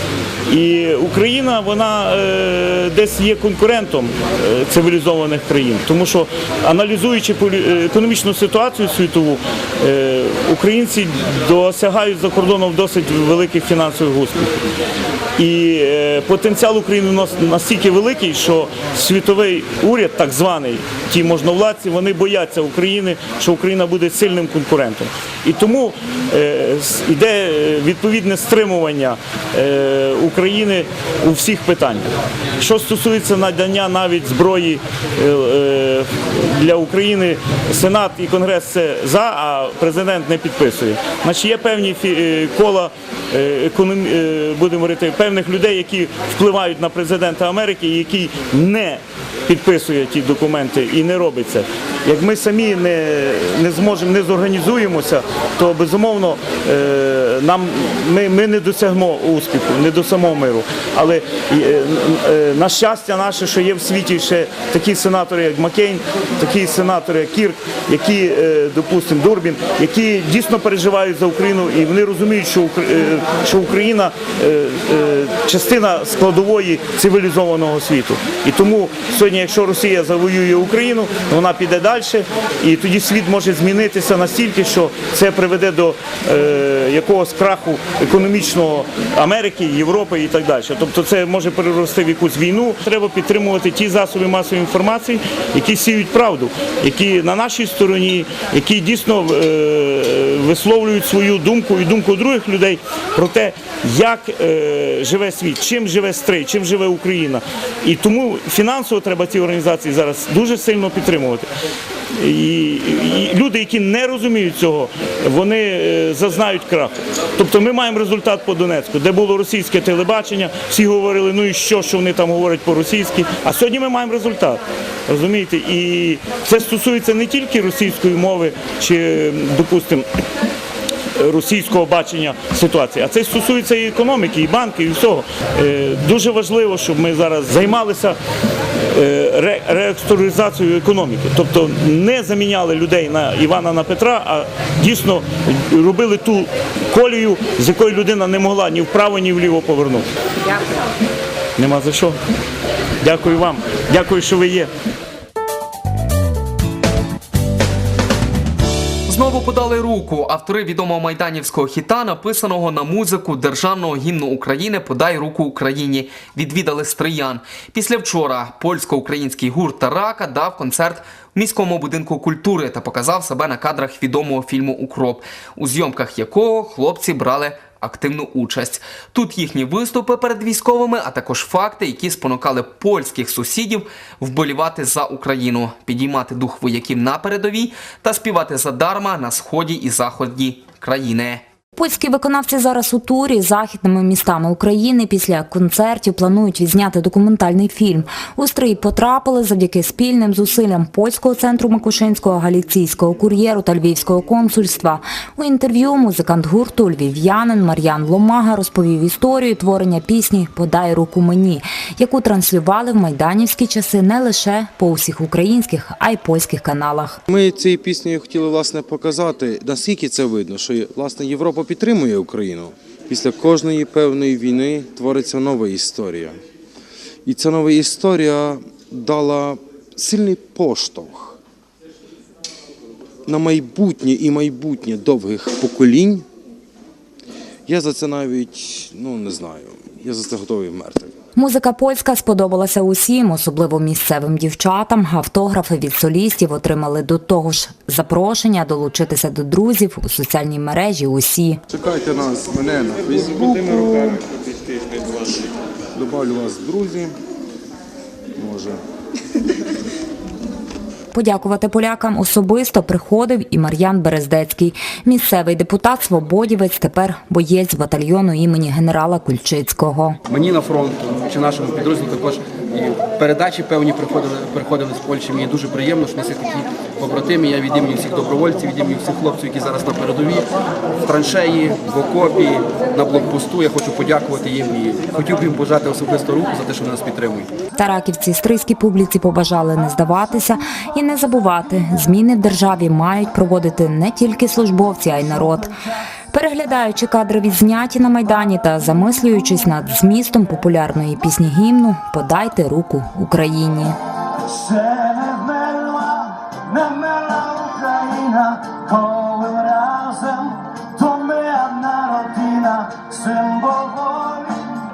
І Україна вона е, десь є конкурентом е, цивілізованих країн, тому що аналізуючи е, економічну ситуацію світову, українці досягають за кордоном досить великих фінансових успіхів. І потенціал України у нас настільки великий, що світовий уряд, так званий, ті можновладці, вони бояться України, що Україна буде сильним конкурентом. І тому йде відповідне стримування України. України у всіх питаннях. Що стосується надання навіть зброї е, е, для України, Сенат і Конгрес це за, а президент не підписує. Значить, є певні е, кола будемо говорити, певних людей, які впливають на президента Америки, які не підписує ті документи і не робить це. Як ми самі не, не зможемо, не зорганізуємося, то безумовно е, нам ми, ми не досягнемо успіху, не до самого миру. Але е, е, на щастя наше, що є в світі ще такі сенатори, як Маккейн, такі сенатори, як Кірк, які, допустимо, Дурбін, які дійсно переживають за Україну і вони розуміють, що, Україна частина складової цивілізованого світу. І тому сьогодні, якщо Росія завоює Україну, вона піде далі, і тоді світ може змінитися настільки, що це приведе до е, якогось краху економічного Америки, Європи і так далі. Тобто це може перерости в якусь війну. Треба підтримувати ті засоби масової інформації, які сіють правду, які на нашій стороні, які дійсно е, висловлюють свою думку і думку других людей про те, як е, живе світ, чим живе стрий, чим живе Україна. І тому фінансово треба ці організації зараз дуже сильно підтримувати. І, і люди, які не розуміють цього, вони е, зазнають крах. Тобто ми маємо результат по Донецьку, де було російське телебачення, всі говорили, ну і що, що вони там говорять по-російськи. А сьогодні ми маємо результат. Розумієте? І це стосується не тільки російської мови чи, допустимо, російського бачення ситуації, а це стосується і економіки, і банків, і всього. Е, Дуже важливо, щоб ми зараз займалися е, реекструктуризацією економіки, тобто не заміняли людей на Івана на Петра, а дійсно робили ту колію, з якої людина не могла ні вправо, ні вліво повернути. Дякую. Нема за що. Дякую вам. Дякую, що ви є. Знову подали руку. Автори відомого майданівського хіта, написаного на музику державного гімну України Подай руку Україні. Відвідали Стриян. Після вчора польсько-український гурт Тарака дав концерт в міському будинку культури та показав себе на кадрах відомого фільму Укроп, у зйомках якого хлопці брали активну участь. Тут їхні виступи перед військовими, а також факти, які спонукали польських сусідів вболівати за Україну, підіймати дух вояків на передовій та співати задарма на сході і заході країни. Польські виконавці зараз у турі західними містами України після концертів планують відзняти документальний фільм. У стрій потрапили завдяки спільним зусиллям польського центру Макушинського, галіційського кур'єру та львівського консульства. У інтерв'ю музикант гурту львів'янин Мар'ян Ломага розповів історію творення пісні Подай руку мені, яку транслювали в майданівські часи не лише по усіх українських, а й польських каналах. Ми цією піснею хотіли власне показати, наскільки це видно, що власне Європа підтримує Україну. Після кожної певної війни твориться нова історія. І ця нова історія дала сильний поштовх на майбутнє і майбутнє довгих поколінь. Я за це навіть ну не знаю. Я за це готовий вмерти. Музика польська сподобалася усім, особливо місцевим дівчатам. Автографи від солістів отримали до того ж запрошення долучитися до друзів у соціальній мережі. Усі Чекайте нас, мене на Фейсбуку. Добавлю вас друзі. Може. Подякувати полякам особисто приходив і Мар'ян Берездецький. Місцевий депутат Свободівець тепер боєць батальйону імені генерала Кульчицького. Мені на фронт чи нашому підрозділу також і передачі певні приходили, приходили з Польщі. Мені дуже приємно, що всі такі побратими. Я від імені всіх добровольців, від імені всіх хлопців, які зараз на передовій, в траншеї, в окопі, на блокпосту. Я хочу подякувати їм і хотів би їм пожати особисто руку за те, що вони нас підтримують. Тараківці стрийській публіці побажали не здаватися і не забувати, зміни в державі мають проводити не тільки службовці, а й народ. Переглядаючи кадри відзняті на майдані та замислюючись над змістом популярної пісні гімну, подайте руку Україні. Не мила Україна, коли разом то ми одна родина, символ волі,